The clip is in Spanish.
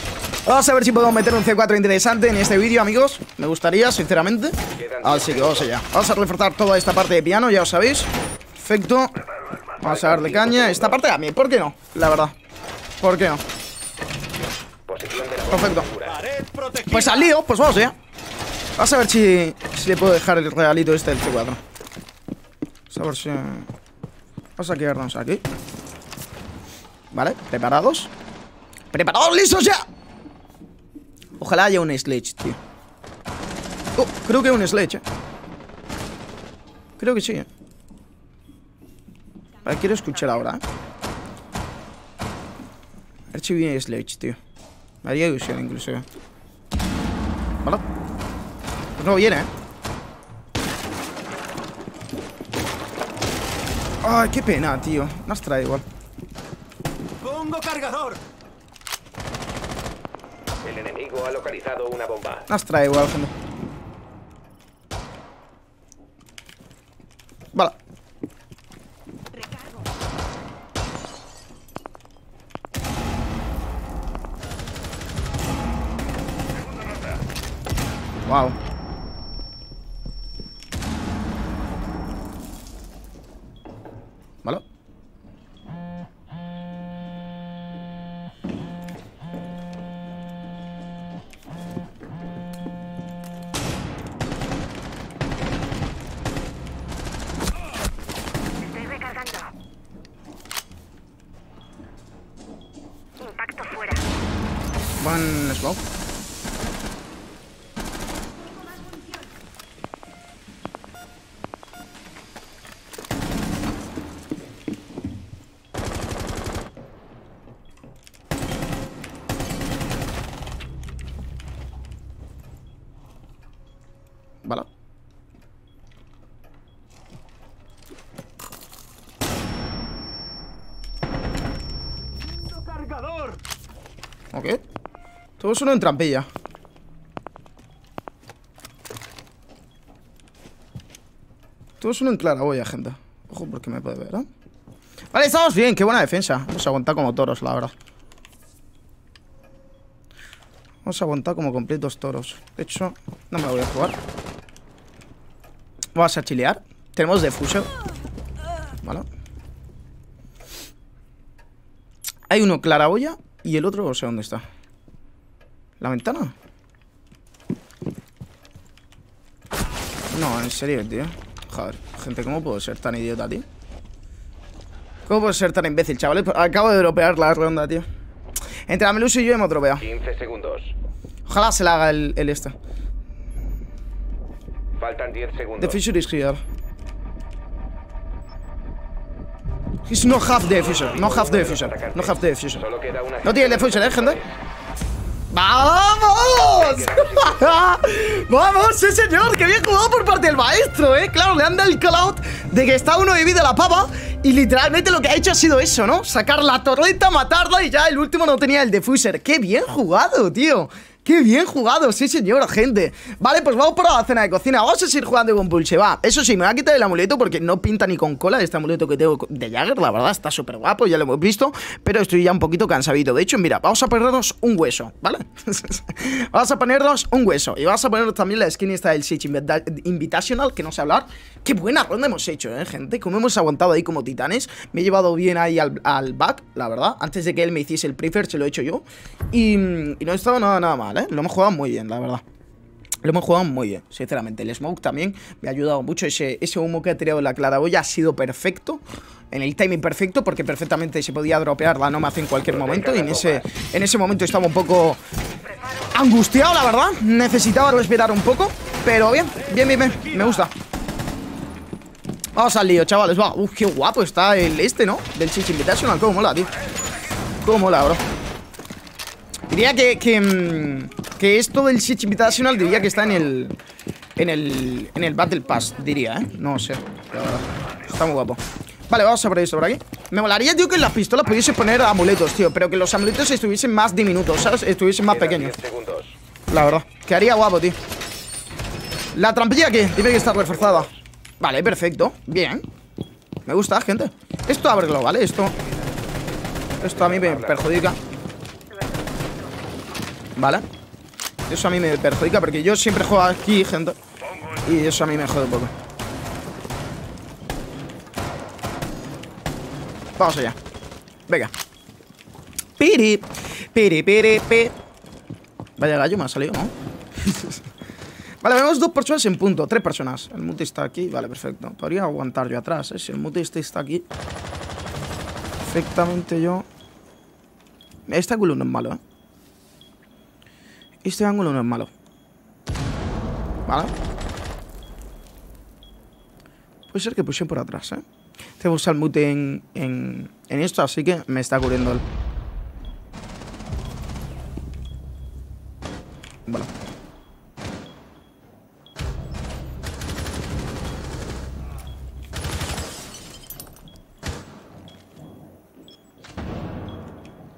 Vamos a ver si podemos meter un C4 interesante en este vídeo, amigos. Me gustaría, sinceramente. Así que vamos allá. Vamos a reforzar toda esta parte de piano, ya os sabéis. Perfecto. Vamos a darle caña Esta parte. También, ¿por qué no? La verdad. ¿Por qué no? Perfecto. Pues al lío, pues vamos allá. Vamos a ver si, si le puedo dejar el regalito este del C4 Vamos a ver si... Vamos a quedarnos aquí. Vale, preparados. ¿Preparados? ¿Listos ya? Ojalá haya un sledge, tío Oh, creo que hay un sledge, eh. Creo que sí, eh. Vale, quiero escuchar ahora, eh. A ver si viene sledge, tío Me haría ilusión, incluso Vale Pues no viene, eh Ay, qué pena, tío Nos trae igual ¡Pongo cargador! El enemigo ha localizado una bomba. Nos trae igual, gente. Vale. Wow Ok. Todo es uno en trampilla. Todo es uno en claraboya, gente. Ojo porque me puede ver, ¿eh? Vale, estamos bien, qué buena defensa. Vamos a aguantar como toros, la verdad. Vamos a aguantar como completos toros. De hecho, no me voy a jugar. Vamos a chilear. Tenemos defuser Vale. Hay uno claraboya Y el otro no sé dónde está ¿La ventana? No, en serio, tío Joder, gente, ¿cómo puedo ser tan idiota, tío? ¿Cómo puedo ser tan imbécil, chavales? Acabo de dropear la ronda, tío Entre la Melusa y yo hemos dropeado 15 segundos. Ojalá se la haga el, el esta Faltan 10 segundos. The Fisher is here He's no half the Fisher No half the Fisher No half the. No tiene el Fisher, eh, gente ¡Vamos! ¡Vamos, sí señor! ¡Qué bien jugado por parte del maestro, eh! Claro, le anda el call out de que está uno de vida la pava Y literalmente lo que ha hecho ha sido eso, ¿no? Sacar la torreta, matarla y ya el último no tenía el diffuser ¡Qué bien jugado, tío! ¡Qué bien jugado! Sí, señor, gente. Vale, pues vamos por la cena de cocina. Vamos a seguir jugando con Pulse, va. Eso sí, me voy a quitar el amuleto porque no pinta ni con cola Este amuleto que tengo de Jagger, la verdad Está súper guapo, ya lo hemos visto Pero estoy ya un poquito cansadito. De hecho, mira, vamos a ponernos un hueso, ¿vale? vamos a ponernos un hueso Y vamos a ponernos también la skin esta del Siege Invita- Invitational Que no sé hablar Qué buena ronda hemos hecho, ¿eh, gente? Como hemos aguantado ahí como titanes Me he llevado bien ahí al, back, la verdad Antes de que él me hiciese el prefer, se lo he hecho yo Y, no estaba nada, nada mal, ¿eh? Lo hemos jugado muy bien, la verdad lo hemos jugado muy bien, sinceramente. El smoke también me ha ayudado mucho. Ese, ese humo que ha tirado la claraboya ha sido perfecto. En el timing perfecto, porque perfectamente se podía dropear la Nomad en cualquier momento. Y en ese, en ese momento estaba un poco angustiado, la verdad. Necesitaba respirar un poco. Pero bien, bien, bien, bien. Me gusta. Vamos al lío, chavales. Va. Uf, qué guapo está el este, ¿no? Del Chich Invitational. Cómo mola, tío. Cómo mola, bro. Diría que, que, mm, que esto del Siege Invitational diría que está en el. En el. En el Battle Pass, diría, ¿eh? No sé. la verdad. Está muy guapo. Vale, vamos a por esto por aquí. Me molaría, tío, que en las pistolas pudiese poner amuletos, tío. Pero que los amuletos estuviesen más diminutos, ¿sabes? Estuviesen más pequeños. 10 segundos. La verdad. Quedaría guapo, tío. La trampilla aquí. Dime que está reforzada. Vale, perfecto. Bien. Me gusta, gente. Esto ábrelo, ¿vale? Esto. Esto a mí me perjudica. Vale. Eso a mí me perjudica porque yo siempre juego aquí, gente. Y eso a mí me jode un poco. Vamos allá. Venga. Piri. Piri, piri, pi. Vaya gallo me ha salido, ¿no? vale, vemos dos personas en punto, tres personas. El multi está aquí, vale, perfecto. Podría aguantar yo atrás, ¿eh? Si el multi este está aquí. Perfectamente yo. Este ángulo no es malo, ¿eh? Este ángulo no es malo. Vale. Puede ser que pushen por atrás, ¿eh? Usar el mute en, en, en esto, así que me está cubriendo él.